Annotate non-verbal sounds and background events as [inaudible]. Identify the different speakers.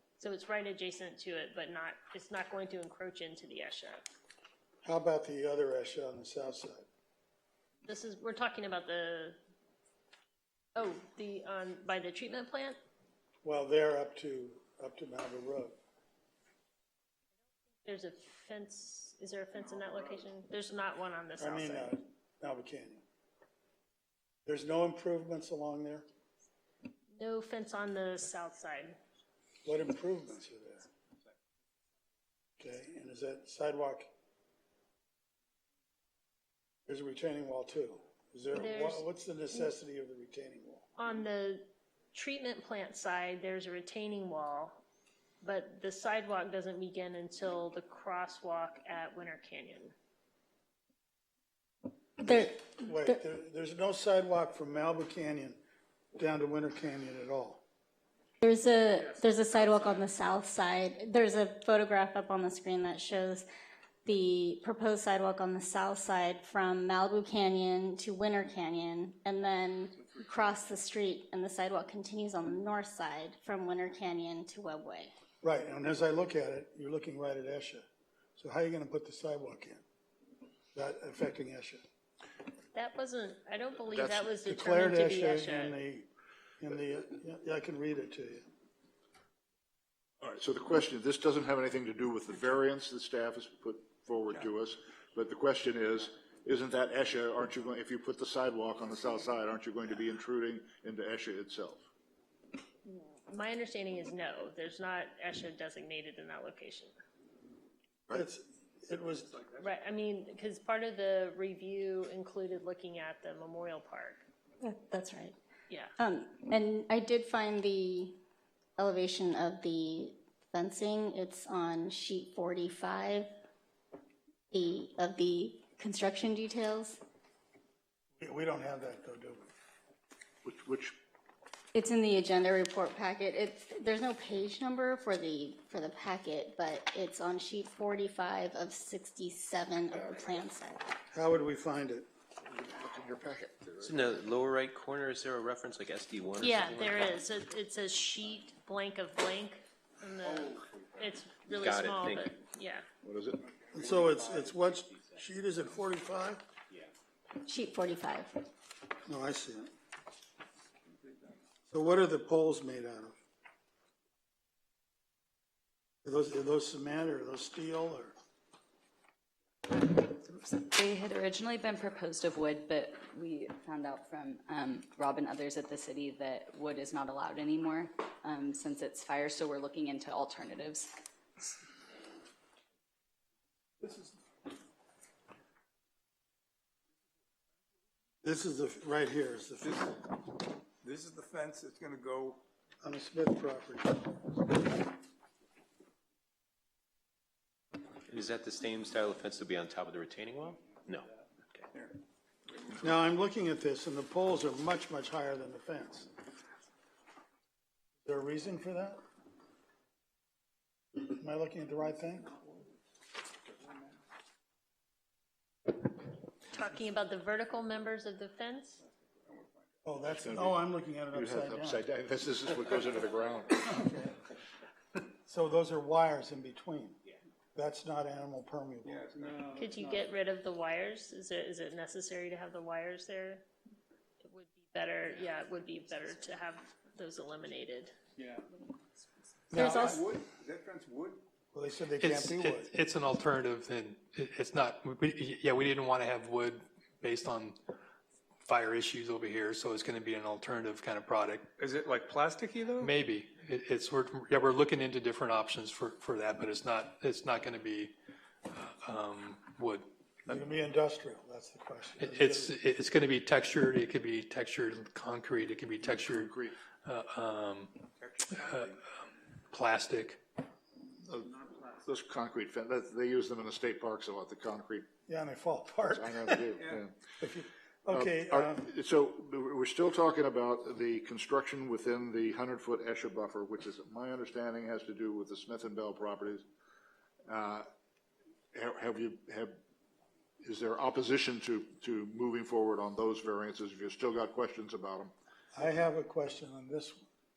Speaker 1: So it's right adjacent to it, but not, it's not going to encroach into the ESHA.
Speaker 2: How about the other ESHA on the south side?
Speaker 1: This is, we're talking about the, oh, the, on, by the treatment plant?
Speaker 2: Well, they're up to, up to Malibu Road.
Speaker 1: There's a fence, is there a fence in that location? There's not one on this
Speaker 2: I
Speaker 1: south
Speaker 2: mean,
Speaker 1: side.
Speaker 2: uh, Malibu Canyon. There's no improvements along there?
Speaker 1: No fence on the south side.
Speaker 2: What improvements are there? Okay, and is that sidewalk? There's a retaining wall too. Is there,
Speaker 1: There's-
Speaker 2: wha- what's the necessity of the retaining wall?
Speaker 1: On the treatment plant side, there's a retaining wall, but the sidewalk doesn't begin until the crosswalk at Winter Canyon.
Speaker 3: There,
Speaker 2: Wait, there, there's no sidewalk from Malibu Canyon down to Winter Canyon at all.
Speaker 3: there's a, there's a sidewalk on the south side. There's a photograph up on the screen that shows the proposed sidewalk on the south side from Malibu Canyon to Winter Canyon, and then across the street, and the sidewalk continues on the north side from Winter Canyon to Webway.
Speaker 2: Right, and as I look at it, you're looking right at ESHA. So how are you gonna put the sidewalk in? That affecting ESHA?
Speaker 1: That wasn't, I don't believe
Speaker 4: That's
Speaker 1: that was
Speaker 2: Declared
Speaker 1: determined to be
Speaker 2: ESHA in
Speaker 1: ESHA.
Speaker 2: the, in the, yeah, I can read it to you.
Speaker 4: All right, so the question, this doesn't have anything to do with the variance the staff has put forward to us, but the question is, isn't that ESHA, aren't you going, if you put the sidewalk on the south side, aren't you going to be intruding into ESHA itself?
Speaker 1: My understanding is no, there's not ESHA designated in that location.
Speaker 2: It's, it was,
Speaker 1: Right, I mean, because part of the review included looking at the memorial park,
Speaker 3: That- That's right.
Speaker 1: yeah.
Speaker 3: Um, and I did find the elevation of the fencing. It's on sheet forty-five, the, of the construction details.
Speaker 2: we don't have that though, do we?
Speaker 4: Which, which,
Speaker 3: It's in the agenda report packet. It's, there's no page number for the, for the packet, but it's on sheet forty-five of sixty-seven of the plan set.
Speaker 2: How would we find it?
Speaker 5: It's in the lower right corner, is there a reference like SD one or something?
Speaker 1: Yeah,
Speaker 5: like
Speaker 1: there
Speaker 5: that?
Speaker 1: is, it, it says sheet blank of blank, and the, it's really
Speaker 5: Got it,
Speaker 1: small,
Speaker 5: thank
Speaker 1: but, yeah.
Speaker 4: what is it?
Speaker 2: And So it's, it's what, sheet is it forty-five?
Speaker 3: Sheet forty-five.
Speaker 2: No, I see it. So what are the poles made out of? Are those, are those cement or are those steel or?
Speaker 6: They had originally been proposed of wood, but we found out from um, Rob and others at the city that wood is not allowed anymore um, since it's fire, so we're looking into alternatives.
Speaker 2: This is the, right here is the,
Speaker 7: This is the fence that's gonna go,
Speaker 2: on the Smith property.
Speaker 5: Is that the same style of fence that'll be on top of the retaining wall? No.
Speaker 2: Now, I'm looking at this, and the poles are much, much higher than the fence. Is there a reason for that? Am I looking at the right thing?
Speaker 1: Talking about the vertical members of the fence,
Speaker 2: Oh, that's, oh, I'm looking at it
Speaker 4: You have
Speaker 2: upside down.
Speaker 4: upside down, [laughs] this this is what goes into the ground.
Speaker 2: So those are wires in between. That's not animal permeable.
Speaker 1: could you get rid of the wires? Is it, is it necessary to have the wires there? It would be better, yeah, it would be better to have those eliminated.
Speaker 3: There's
Speaker 2: Now, I-
Speaker 3: also,
Speaker 7: wood, is that fence wood?
Speaker 2: Well, they said they can't
Speaker 8: It's,
Speaker 2: be
Speaker 8: it-
Speaker 2: wood.
Speaker 8: it's an alternative and it, it's not, we- we, yeah, we didn't want to have wood based on fire issues over here, so it's going to be an alternative kind of product.
Speaker 7: Is it like plasticky though?
Speaker 8: Maybe. It, it's, we're, yeah, we're looking into different options for, for that, but it's not, it's not going to be, um, wood.
Speaker 2: It's gonna be industrial, that's the question.
Speaker 8: It- It's, it's going to be textured. It could be textured concrete. It could be textured, uh, um, uh, plastic.
Speaker 4: Those concrete fence, that, they use them in the state parks a lot, the concrete,
Speaker 2: Yeah, and they fall apart.
Speaker 4: I know they do, yeah.
Speaker 8: Oh,
Speaker 2: Okay,
Speaker 4: Are-
Speaker 2: um,
Speaker 4: So we're still talking about the construction within the 100-foot ESHA buffer, which is, my understanding, has to do with the Smith and Bell properties. Uh, ha- Have you, have, is there opposition to, to moving forward on those variances? If you've still got questions about them?
Speaker 2: I have a question on this